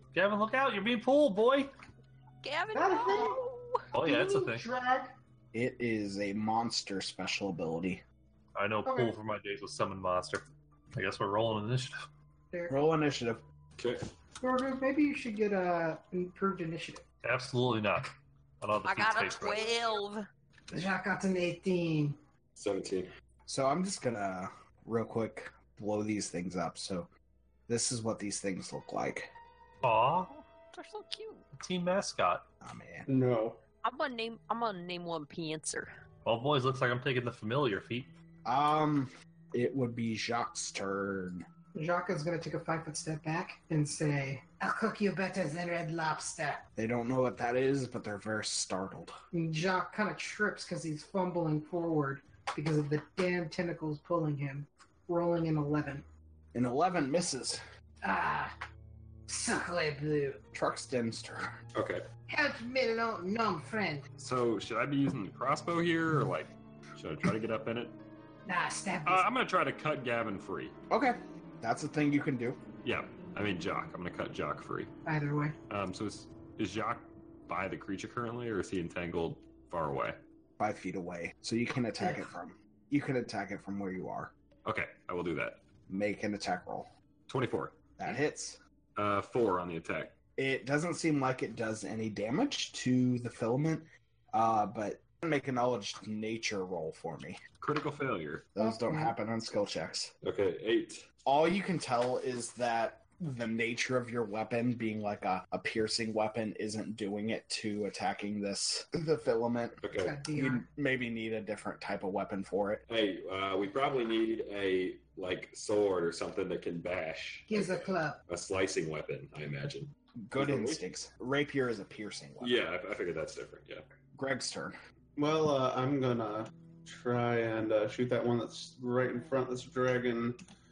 Gavin, look out! You're being pulled, boy. Gavin, That is no! Oh yeah, it's a thing. Drag. It is a monster special ability. I know Okay. pool from my days with summon monster. I guess we're rolling initiative. There. Roll initiative. Okay. Gorgo, maybe you should get uh, improved initiative. Absolutely not. I, don't know I if the feats got a taste right. twelve. Jacques got an 18. 17. So I'm just gonna real quick blow these things up. So this is what these things look like. Aw, They're so cute. team mascot. Oh man. No. I'm gonna name. I'm gonna name one Panzer. Well, boys, looks like I'm taking the familiar feat. Um, it would be Jacques' turn. Jacques is going to take a five foot step back and say, I'll cook you better than red lobster. They don't know what that is, but they're very startled. And Jacques kind of trips because he's fumbling forward because of the damn tentacles pulling him, rolling an 11. An 11 misses. Ah, suckle blue. Truxton's turn. Okay. Help me, lo- gnome friend. So should I be using the crossbow here, or like, should I try to get up in it? Nah, stab Uh, this. I'm gonna try to cut Gavin free. Okay. That's a thing you can do. Yeah. I mean Jock. I'm gonna cut Jock free. Either way. Um. So is is Jock by the creature currently, or is he entangled far away? Five feet away. So you can attack it from. You can attack it from where you are. Okay. I will do that. Make an attack roll. 24. That hits. Uh, four on the attack. It doesn't seem like it does any damage to the filament, uh, but make a knowledge nature roll for me. Critical failure. Those don't Okay. happen on skill checks. Okay. Eight. All you can tell is that the nature of your weapon being like a, a piercing weapon isn't doing it to attacking this the filament. Okay. You maybe need a different type of weapon for it. Hey, uh, we probably need a like sword or something that can bash. Here's a club. A slicing weapon, I imagine. Good instincts. Rapier is a piercing weapon. Yeah, I, I figured that's different. Yeah. Greg's turn. Well, uh, I'm gonna try and uh, shoot that one that's right in front. That's dragging